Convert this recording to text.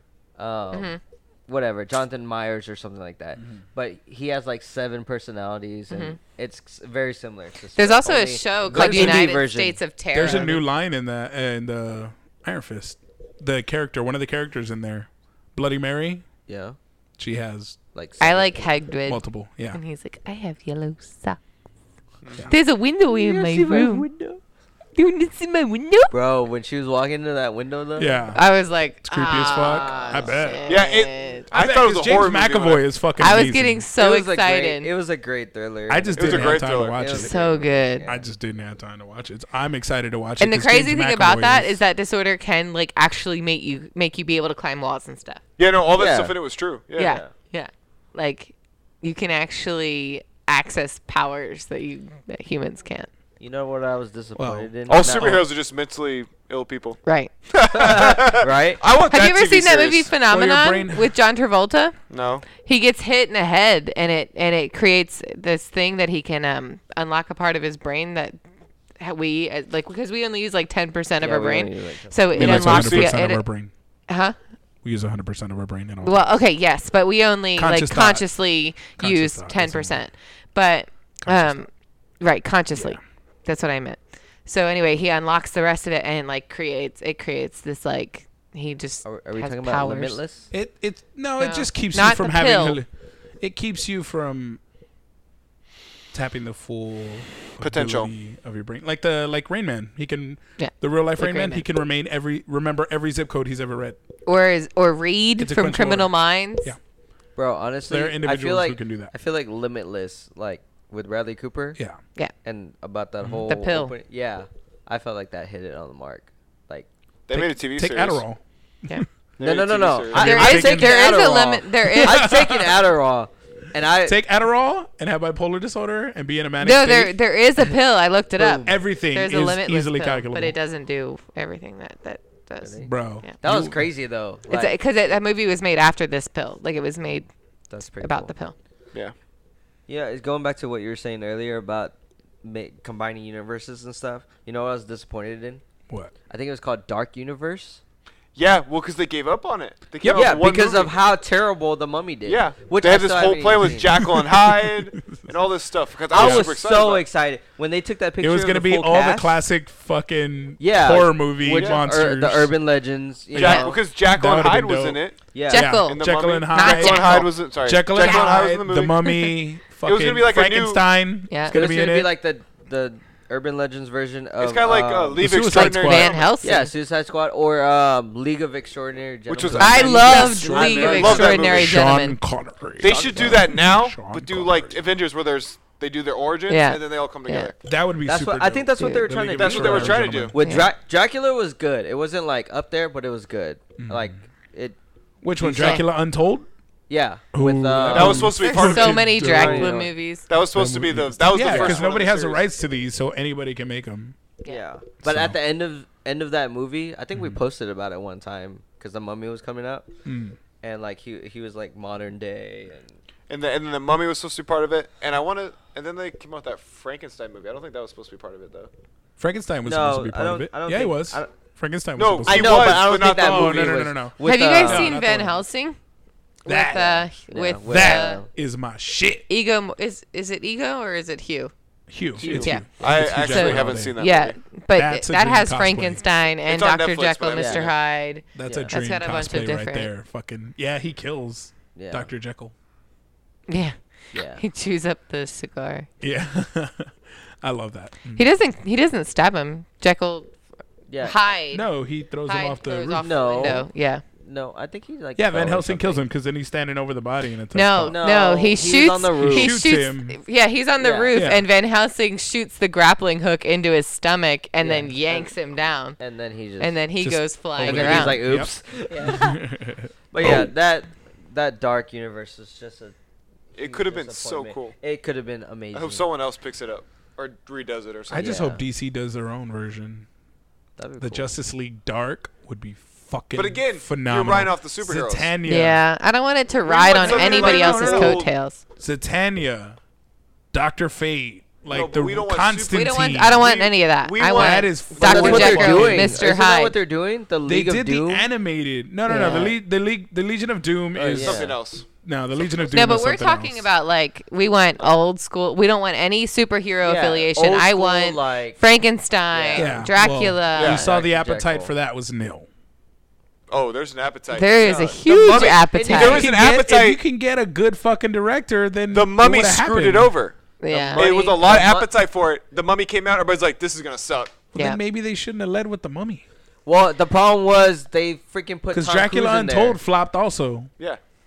um, Mm-hmm. whatever, Jonathan Myers or something like that. But he has like seven personalities, and it's s- very similar. To Split, Mm-hmm. There's also a only show the called indie United version. States of Terror. There's a new line in that and uh, Iron Fist. The character, one of the characters in there, Bloody Mary. yeah, She has like I seven. like Hagrid. multiple. Yeah, And he's like, I have yellow socks. There's a window in my room. you want to see my window? Bro, when she was walking into that window though, yeah. I was like, "Ah." creepy as fuck. I bet. yeah, it. I, bet, thought it 'cause was a James horror movie. when I- McAvoy is fucking. I was amazing. getting it so was A excited. great, it was a great thriller. I just It was a didn't great have time thriller. to watch It it. was so good. I just didn't have time to watch it. It's- I'm excited to watch it. and the 'cause crazy James thing about McAvoy that is that disorder can like actually make you make you be able to climb walls and stuff. Yeah, no, all that Yeah. stuff in it was true. Yeah. Yeah. Yeah. Like you can actually access powers that you that humans can't. you know what I was disappointed in? All Not- superheroes are just mentally ill people. Right. right? I want Have that you ever TV seen that series. movie Phenomenon brain- with John Travolta? No. He gets hit in the head and it and it creates this thing that he can um unlock a part of his brain that ha- we uh, like because we only use like 10% of Yeah, our we only brain. use, like, so it We use unlocks 100 the percent of our it, brain. huh? We use 100 percent of our brain and all. Well, okay, yes, but we only Conscious like thought. consciously Conscious use thought, ten that's percent, but um, right, consciously. That's what I meant. So anyway, he unlocks the rest of it and like creates it creates this like he just Are, are we has talking about powers. Limitless? It it no, No. it just keeps Not you from the having. pill. hallu- It keeps you from tapping the full Potential. ability of your brain, like the like Rain Man. He can Yeah. the real life Like Rain, Rain Man, Man. He can remain every remember every zip code he's ever read. or is or read It's a from quench Criminal order. Minds. Yeah. Bro, honestly, There are I feel individuals like who can do that. I feel like Limitless, like with Bradley Cooper. Yeah, yeah. And about that whole The pill. open- yeah, I felt like that hit it on the mark. Like They made a TV take series. Adderall. yeah. They no, made no, no, a TV no. series. I, Have you I've ever taken taken- There is a Adderall. limit. There is I've taken Adderall, and I Take Adderall and have bipolar disorder and be in a manic no. state. There there is a pill. I looked it up. Everything There's is a limitless easily pill, calculable. but it doesn't do everything that that does. bro. Yeah. that was crazy though. It's Like, because that movie was made after this pill. Like it was made that's pretty about cool. the pill. Yeah. Yeah, it's going back to what you were saying earlier about ma- combining universes and stuff. You know what I was disappointed in? What? I think it was called Dark Universe. Yeah, well, because they gave up on it. They came out Yeah, with one because movie. of how terrible the mummy did. Yeah, which they I had this still whole haven't play even with seen. Jackal and Hyde and all this stuff. Because I was, I was super excited. so about it. excited when they took that picture. It was of gonna the be full all cast, the classic fucking yeah, horror movie which- or monsters. the urban legends. You Jack, know. because Jackal That and would've Hyde been was dope. in it. yeah, Yeah, Jekyll. The Jekyll Mummy. and Hyde. Not Jekyll and Jackal. Hyde was in. Sorry, Jekyll and Hyde, was in the the, movie. Mummy, fucking gonna be like a new- Frankenstein. Yeah. it's It gonna was be gonna in be it. like the the urban legends version of. It's kind of like uh, um, Leave Suicide Extraordinary. Squad. Van Gentlemen. Helsing. yeah, Suicide Squad or um, League of Extraordinary Gentlemen. Which was I Yes, loved I League of love that movie. Extraordinary Sean Gentlemen. Connery. They should do that now, Sean but do like Connery. Avengers where there's they do their origins Yeah. and then they all come Yeah. together. That would be That's super. what I think. That's what they were trying to. That's do. what they were trying to do. With Yeah. Dra- Dracula was good. It wasn't like up there, but it was good. Mm-hmm. Like it, Which one? You saw- Dracula Untold. yeah. Ooh, with uh, That was supposed to be part There's of so it. many Dracula. Dracula Yeah. movies. That was supposed to be the that was yeah, the first. because one of nobody the has the series. rights to these, so anybody can make them. Yeah, but So- Mm-hmm. at the end of end of that movie, I think we posted about it Mm. one time because the Mummy was coming out, and like he he was like modern day and and the, and then the mummy was supposed to be part of it. And I want to. And then they came out with that Frankenstein movie. I don't think that was supposed to be part of it though. Frankenstein was No, supposed to be I part of don't- it. I don't Yeah, he think- was. I don't- Frankenstein was No, supposed I to I be know, was, but I but don't not think that the- Oh, movie no, no, no, was- no, no. with, Have you guys uh, seen not Van the- Helsing? That- With uh, yeah, with with, That uh, is my shit. ego. Mo- Is is it ego or is it Hugh? Hugh. It's Yeah. Hugh. I It's Hugh actually Jackman haven't all seen day. that. yeah, movie. but That's a that dream has cosplay. Frankenstein and on Dr. Netflix, Jekyll but I and haven't Mr. seen it. Hyde. That's Yeah. a That's dream got a cosplay bunch of right different- there. Fucking yeah, he kills Yeah. Dr. Jekyll. Yeah. Yeah. He chews up the cigar. Yeah, I love that. He doesn't. He doesn't stab him. Jekyll Yeah. Hyde. No, he throws Hyde him off the throws roof. off No. the window. Yeah. No, I think he's like. Yeah, Van Oh, fell or Helsing kills something. him because then he's standing over the body and it's like, No, oh. no, No, he he's shoots. on the roof. He Shoots shoots. him. Yeah, he's on the Yeah. roof, Yeah. and Van Helsing shoots the grappling hook into his stomach and Yeah. then yanks him down, And then he just. and then he Just goes flying and over then the- he's around. like, Yep. Oh. oops. But yeah, that that dark universe is just a. Mm, It could have been so disappointment. cool. It could have been amazing. I hope someone else picks it up or redoes it or I something. just Yeah. hope DC does their own version. That'd be The cool. Justice League Dark would be fucking. But again, you're phenomenal. riding off the superheroes. Zatanna. yeah. I don't want it to want ride on something like anybody that. else's No, no, no. coattails. Zatanna, Doctor Fate, like but the we don't want super- Constantine. We don't want. I don't want We- any of that. we I want- want That is But fucking that's Dr. what they're Jekyll, doing. Mr. Isn't that Hyde. what they're doing? The They League did of Doom. the animated. No, no, no. The, Yeah. Le- the league, the Legion of Doom Oh, is yeah. Something else. no. The Legion of Doom. No, is but we're something talking else. about like we want old school. We don't want any superhero Yeah, affiliation. old I school, want like- Frankenstein, Yeah, Dracula. well, we saw the Dr. appetite Jekyll. for that was nil. Oh, there's an appetite. There is Yeah. a huge mummy- There appetite. was You can an get- appetite. If you can get a good fucking director, then The it mummy would've screwed happened. it over. Yeah. It Mummy- was a lot of the mu- appetite for it. The mummy came out. Everybody's like, "This is gonna suck." Then Yeah. maybe they shouldn't have led with the mummy Well, the problem was they freaking put because Tom Dracula Cruise in there. Untold flopped also. Yeah.